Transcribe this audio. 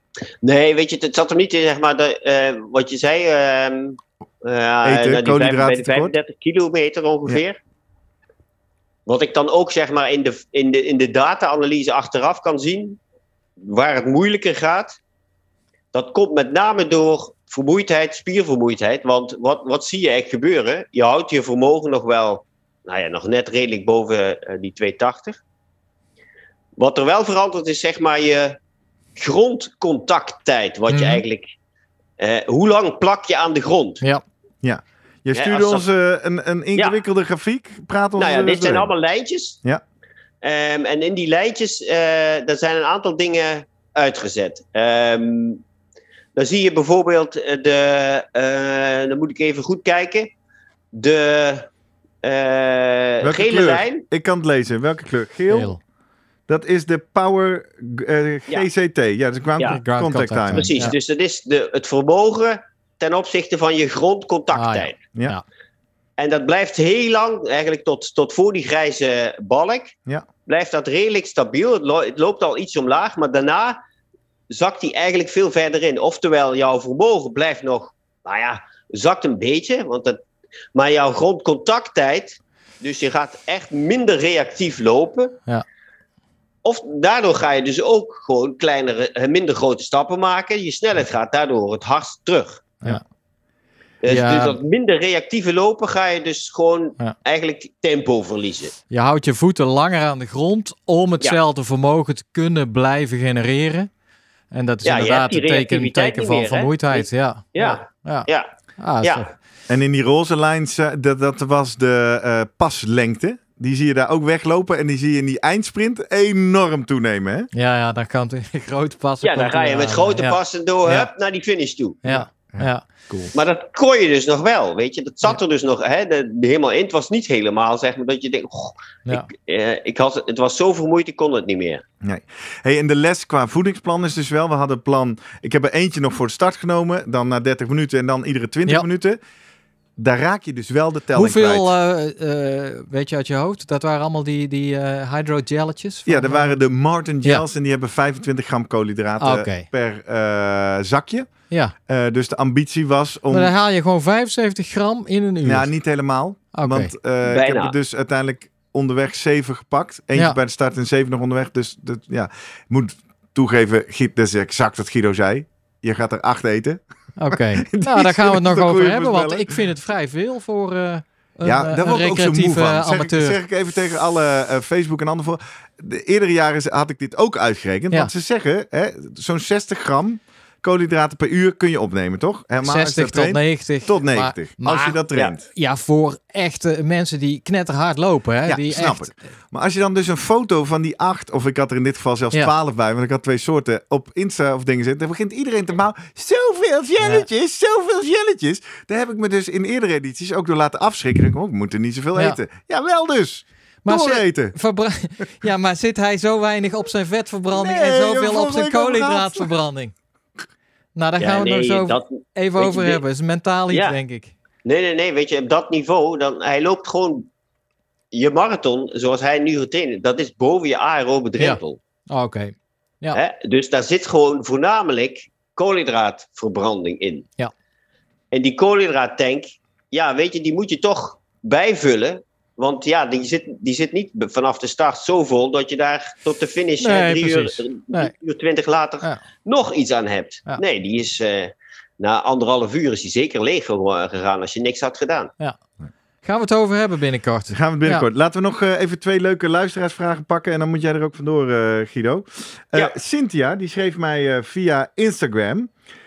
Nee, weet je, het zat er niet in, zeg maar, de, eh, wat je zei. ehm eh, Eten, nou, die koolhydraten vijf- bij de tekort. 35 kilometer ongeveer. Wat ik dan ook, zeg maar, in de, in de, in de data-analyse achteraf kan zien, waar het moeilijker gaat, dat komt met name door vermoeidheid, spiervermoeidheid. Want wat, wat zie je echt gebeuren? Je houdt je vermogen nog wel, nou ja, nog net redelijk boven eh, die 280. Wat er wel verandert is, zeg maar, je grondcontacttijd. Wat je Mhm. eigenlijk. eh, hoe lang plak je aan de grond? Ja. Je Ja, stuurde als ons eh, een, een ingewikkelde grafiek. Praat ons Nou ja, dit zijn allemaal lijntjes. Ja. Ehm, en in die lijntjes, daar zijn een aantal dingen uitgezet. Ehm, dan zie je bijvoorbeeld eh, de, eh, dan moet ik even goed kijken, de eh, gele kleur? lijn. Ik kan het lezen. Welke kleur? Geel? Dat is de Power eh, Ja. GCT. Ja, dat is Ground Ja. Contact Ground Contact Time. Time. Precies, Ja. dus dat is de, het vermogen ten opzichte van je grondcontacttijd. Ja. Ja. En dat blijft heel lang, eigenlijk tot, tot voor die grijze balk, Ja. blijft dat redelijk stabiel. Het, lo- het loopt al iets omlaag, maar daarna zakt die eigenlijk veel verder in. Oftewel, jouw vermogen blijft nog, nou ja, zakt een beetje, want het, maar jouw grondcontacttijd, dus je gaat echt minder reactief lopen. Ja. Of daardoor ga je dus ook gewoon kleinere, eh, minder grote stappen maken. Je snelheid gaat daardoor het hardst terug. Ja. Dus, Ja. dus dat minder reactieve lopen ga je dus gewoon Ja. eigenlijk tempo verliezen. Je houdt je voeten langer aan de grond om hetzelfde vermogen te kunnen blijven genereren. En dat is Ja, inderdaad een teken, teken van meer, hè? vermoeidheid. Ja. Ja. Ja. Ja, Ah, Ja. En in die roze lijn, dat, dat was de eh, paslengte. Die zie je daar ook weglopen. En die zie je in die eindsprint enorm toenemen. Hè? ja, ja, dan kan het grote passen. ja dan ga je met grote ja. passen door Ja. hup, naar die finish toe. Ja, ja. Maar dat kon je dus nog wel, weet je. Dat zat er dus nog hè, de, helemaal in. Het was niet helemaal, zeg maar, dat je denkt... Ja. ik, eh, ik had, het was zo vermoeid, ik kon het niet meer. Hey, en de les qua voedingsplan is dus wel. We hadden plan. Ik heb er eentje nog voor de start genomen. Dan na 30 minuten en dan iedere 20 Ja. minuten. Daar raak je dus wel de telling Hoeveel, kwijt. eh, eh, weet je uit je hoofd? Dat waren allemaal die, die eh hydrogelletjes? van, Ja, er eh, waren de Martin gels en die hebben 25 gram koolhydraten Oké. per eh, zakje. Ja, Eh, dus de ambitie was om... maar dan haal je gewoon 75 gram in een uur. Ja, niet helemaal. Oké. Want eh, ik heb er dus uiteindelijk onderweg zeven gepakt. Eentje Ja. bij de start en zeven nog onderweg. Dus dat, ja, ik moet toegeven, Giet, dat is exact wat Guido zei. Je gaat er acht eten. Oké, nou daar gaan we het nog over hebben, want ik vind het vrij veel voor... eh, een, ja, eh, daar een word ik ook zo moe recreatieve van. Zeg, ik- amateur. zeg ik even tegen alle eh, Facebook en anderen voor. De eerdere jaren had ik dit ook uitgerekend. Ja. Want ze zeggen, hè, zo'n 60 gram koolhydraten per uur kun je opnemen, toch? Helemaal als je 60 dat tot traint. 90. Tot Maar- 90. Maar, als je dat traint. Ja, voor echte mensen die knetterhard lopen. Hè? Ja, die snap echt, ik. Maar als je dan dus een foto van die acht, of ik had er in dit geval zelfs Ja. 12 bij, want ik had twee soorten op Insta of dingen zitten, dan begint iedereen te bouwen. Zoveel jelletjes, zoveel jelletjes. Daar heb ik me dus in eerdere edities ook door laten afschrikken. Ik oh, we moeten niet zoveel eten. Ja, wel dus. Maar zit- eten. ja, maar zit hij zo weinig op zijn vetverbranding Nee, en zoveel op zijn koolhydraatverbranding? Nou, daar gaan we het nog zo dat- even over je, hebben. Het is mentaal iets, denk ik. Nee, nee, nee. Weet je, op dat niveau, dan, hij loopt gewoon... Je marathon, zoals hij nu getraind dat is boven je aerobe drempel. Oh, Oké. Ja. Hè? Dus daar zit gewoon voornamelijk koolhydraatverbranding in. Ja. En die koolhydraattank, ja, weet je, die moet je toch bijvullen. Want ja, die zit, die zit niet vanaf de start zo vol dat je daar tot de finish Nee, hè, drie, uur, precies. drie Nee. uur twintig later Ja. nog iets aan hebt. Ja. Nee, die is eh, na anderhalf uur is die zeker leeg ge- gegaan als je niks had gedaan. Gaan we het over hebben binnenkort? Gaan we binnenkort. Laten we nog eh, even twee leuke luisteraarsvragen pakken. En dan moet jij er ook vandoor, eh, Guido. Eh, Ja. Cynthia, die schreef mij eh, via Instagram.